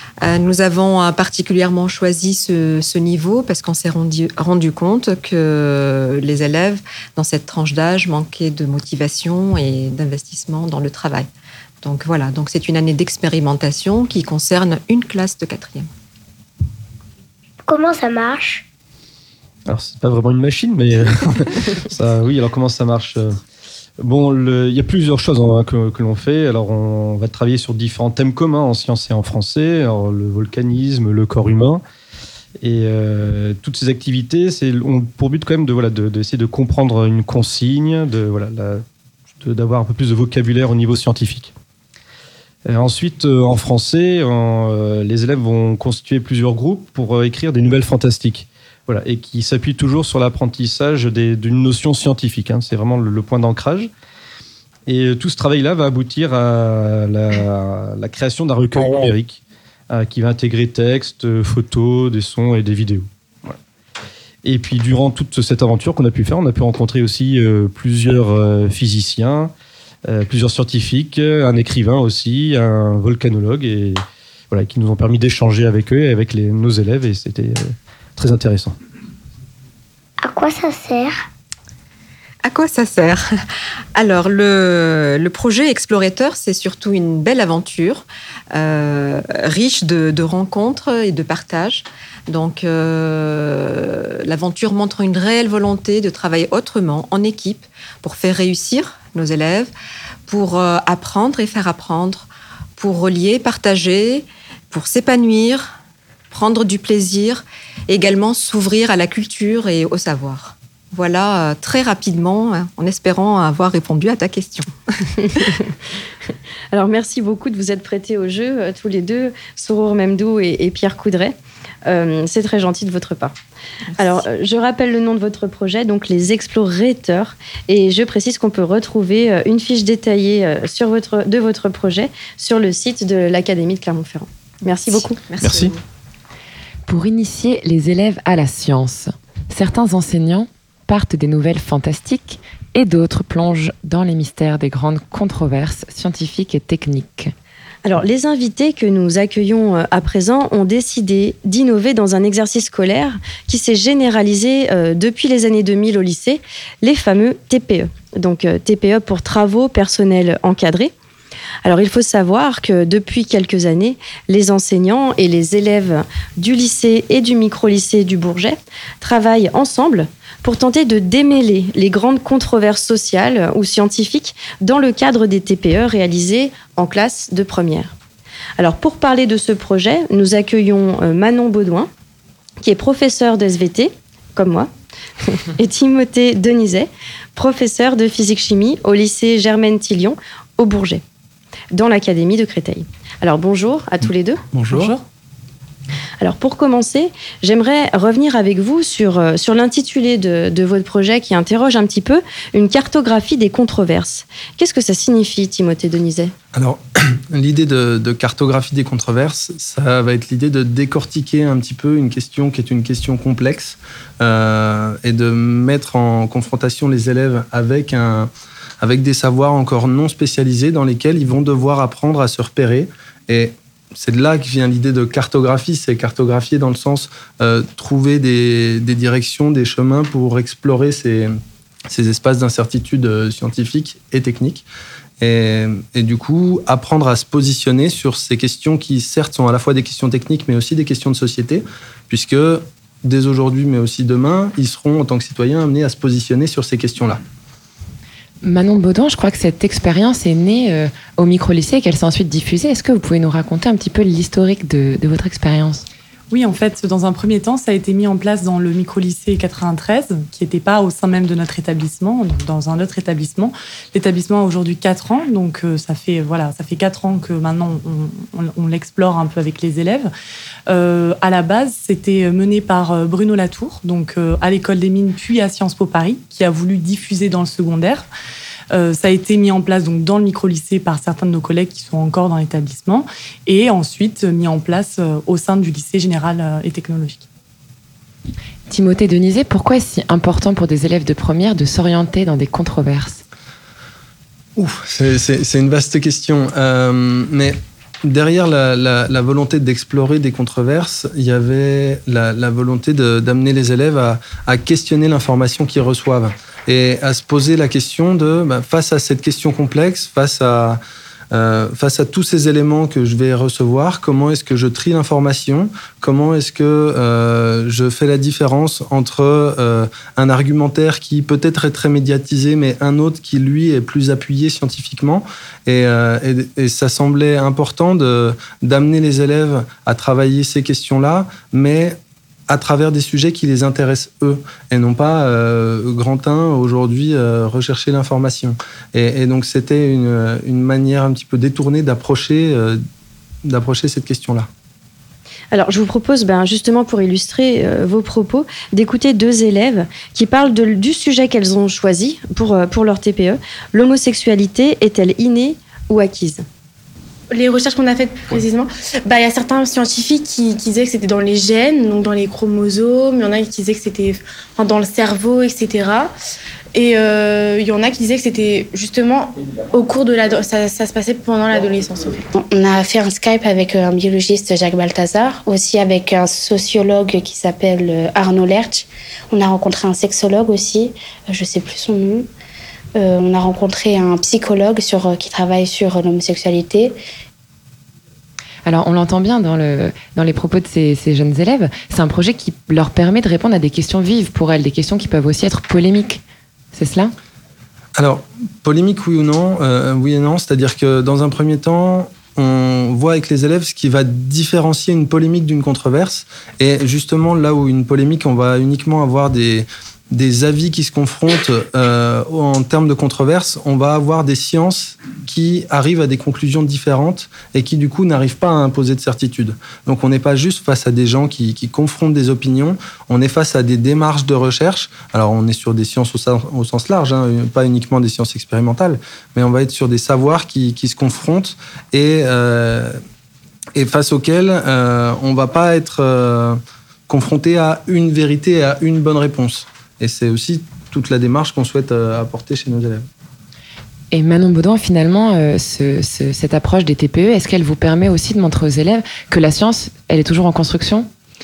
Nous avons particulièrement choisi ce, niveau parce qu'on s'est rendu, rendu, compte que les élèves dans cette tranche d'âge manquaient de motivation et d'investissement dans le travail. Donc voilà, donc c'est une année d'expérimentation qui concerne une classe de quatrième. Comment ça marche? Alors c'est pas vraiment une machine, mais ça, oui. Alors comment ça marche Bon, il y a plusieurs choses hein, que, l'on fait. Alors, on va travailler sur différents thèmes communs en sciences et en français. le volcanisme, le corps humain. Et euh, toutes ces activités ont pour but quand même de voilà d'essayer de, comprendre une consigne, de voilà d'avoir un peu plus de vocabulaire au niveau scientifique. ensuite, euh, en français, euh, les élèves vont constituer plusieurs groupes pour écrire des nouvelles fantastiques et qui s'appuie toujours sur l'apprentissage d'une notion scientifique. Hein. C'est vraiment le, point d'ancrage. Et tout ce travail-là va aboutir à la, création d'un recueil numérique euh, qui va intégrer texte, photos, des sons et des vidéos. Et puis durant toute cette aventure qu'on a pu faire, on a pu rencontrer aussi euh, plusieurs euh, physiciens, plusieurs scientifiques, un écrivain aussi, un volcanologue, et voilà, qui nous ont permis d'échanger avec eux et avec les, nos élèves, et c'était très intéressant. À quoi ça sert? À quoi ça sert? Alors, le, projet Explorateur, c'est surtout une belle aventure, euh, riche de, rencontres et de partages. Donc, euh, l'aventure montre une réelle volonté de travailler autrement, en équipe, pour faire réussir nos élèves, pour euh, apprendre et faire apprendre, pour relier, partager, pour s'épanouir, prendre du plaisir, également s'ouvrir à la culture et au savoir. Voilà, euh, très rapidement, hein, en espérant avoir répondu à ta question. Alors, merci beaucoup de vous être prêtés au jeu, euh, tous les deux, Sourour Memdou et, et Pierre Coudray. Euh, c'est très gentil de votre part. Alors, euh, je rappelle le nom de votre projet, donc les Explorateurs, et je précise qu'on peut retrouver une fiche détaillée sur votre, de votre projet sur le site de l'Académie de Clermont-Ferrand. Merci beaucoup. Merci. Pour initier les élèves à la science, certains enseignants partent des nouvelles fantastiques et d'autres plongent dans les mystères des grandes controverses scientifiques et techniques. Alors, les invités que nous accueillons euh, à présent ont décidé d'innover dans un exercice scolaire qui s'est généralisé euh, depuis les années 2000 au lycée, les fameux TPE. Donc, euh, TPE pour travaux personnels encadrés. Alors, il faut savoir que depuis quelques années, les enseignants et les élèves du lycée et du micro-lycée du Bourget travaillent ensemble pour tenter de démêler les grandes controverses sociales ou scientifiques dans le cadre des TPE réalisés en classe de première. Alors, pour parler de ce projet, nous accueillons euh, Manon Baudouin, qui est professeur de comme moi, et Timothée Denizet, professeur de physique-chimie au lycée Germaine Tillion, au Bourget, dans l'académie de Créteil. Alors, bonjour à tous les deux. Bonjour. Alors pour commencer, j'aimerais revenir avec vous sur, euh, sur l'intitulé de, de votre projet qui interroge un petit peu une cartographie des controverses. Qu'est-ce que ça signifie, Timothée Denizet Alors, l'idée de, de cartographie des controverses, ça va être l'idée de décortiquer un petit peu une question qui est une question complexe euh, et de mettre en confrontation les élèves avec, un, avec des savoirs encore non spécialisés dans lesquels ils vont devoir apprendre à se repérer. Et c'est de là que vient l'idée de cartographie. C'est cartographier dans le sens euh, trouver des, directions, des chemins pour explorer ces, ces espaces d'incertitude euh, scientifiques et techniques. Et, et, du coup, apprendre à se positionner sur ces questions qui, certes, sont à la fois des questions techniques, mais aussi des questions de société, puisque dès aujourd'hui, mais aussi demain, ils seront, en tant que citoyens, amenés à se positionner sur ces questions-là. Manon Baudin, je crois que cette expérience est née euh, au micro-lycée et qu'elle s'est ensuite diffusée. Est-ce que vous pouvez nous raconter un petit peu l'historique de, de, votre expérience? Oui, en fait, dans un premier temps, ça a été mis en place dans le micro-lycée 93, qui n'était pas au sein même de notre établissement, dans un autre établissement. L'établissement a aujourd'hui 4 ans, donc euh, ça fait voilà, ça fait 4 ans que maintenant on, on, on l'explore un peu avec les élèves. Euh, à la base, c'était mené par euh, Bruno Latour, donc euh, à l'école des mines, puis à Sciences Po Paris, qui a voulu diffuser dans le secondaire. Euh, ça a été mis en place donc dans le micro-lycée par certains de nos collègues qui sont encore dans l'établissement et ensuite mis en place euh, au sein du lycée général euh, et technologique. Timothée Denizet, pourquoi est-ce si important pour des élèves de première de s'orienter dans des controverses? C'est une vaste question. Euh, mais derrière la, volonté d'explorer des controverses, il y avait la, la volonté d'amener les élèves à, à questionner l'information qu'ils reçoivent et à se poser la question de, bah, face à cette question complexe, face à, euh, face à tous ces éléments que je vais recevoir, comment est-ce que je trie l'information? Comment est-ce que euh, je fais la différence entre euh, un argumentaire qui peut-être est très médiatisé, mais un autre qui, lui, est plus appuyé scientifiquement? Et, euh, et, et, ça semblait important d'amener les élèves à travailler ces questions-là, mais à travers des sujets qui les intéressent eux et non pas euh, Grantin aujourd'hui euh, rechercher l'information. Et, donc c'était une, une, manière un petit peu détournée d'approcher euh, cette question-là. Alors, je vous propose, ben, justement, pour illustrer euh, vos propos, d'écouter deux élèves qui parlent de, du sujet qu'elles ont choisi pour, pour leur TPE. L'homosexualité est-elle innée ou acquise? Les recherches qu'on a faites précisément, bah, il y a certains scientifiques qui, qui disaient que c'était dans les gènes, donc dans les chromosomes, il y en a qui disaient que c'était dans le cerveau, etc. Et euh, il y en a qui disaient que c'était justement au cours de la... Ça, ça se passait pendant l'adolescence. En fait. On a fait un Skype avec un biologiste, Jacques Balthazar, aussi avec un sociologue qui s'appelle euh, Arnaud Lerch. On a rencontré un sexologue aussi, je sais plus son nom. Euh, on a rencontré un psychologue sur, euh, qui travaille sur l'homosexualité. Alors, on l'entend bien dans, le, dans les propos de ces, ces jeunes élèves. C'est un projet qui leur permet de répondre à des questions vives pour elles, des questions qui peuvent aussi être polémiques. C'est cela? Alors, polémique, oui ou non euh, Oui et non. C'est-à-dire que dans un premier temps, on voit avec les élèves ce qui va différencier une polémique d'une controverse. Et justement, là où une polémique, on va uniquement avoir des, des avis qui se confrontent euh, en termes de controverse, on va avoir des sciences qui arrivent à des conclusions différentes et qui du coup n'arrivent pas à imposer de certitude. Donc on n'est pas juste face à des gens qui, qui, confrontent des opinions, on est face à des démarches de recherche. Alors on est sur des sciences au, sens, large, hein, pas uniquement des sciences expérimentales, mais on va être sur des savoirs qui, qui se confrontent et, euh, et face auxquels euh, on va pas être euh, confronté à une vérité à une bonne réponse. Et c'est aussi toute la démarche qu'on souhaite euh, apporter chez nos élèves. Et Manon Baudouin, finalement, euh, ce, ce, cette approche des TPE, est-ce qu'elle vous permet aussi de montrer aux élèves que la science, elle est toujours en construction?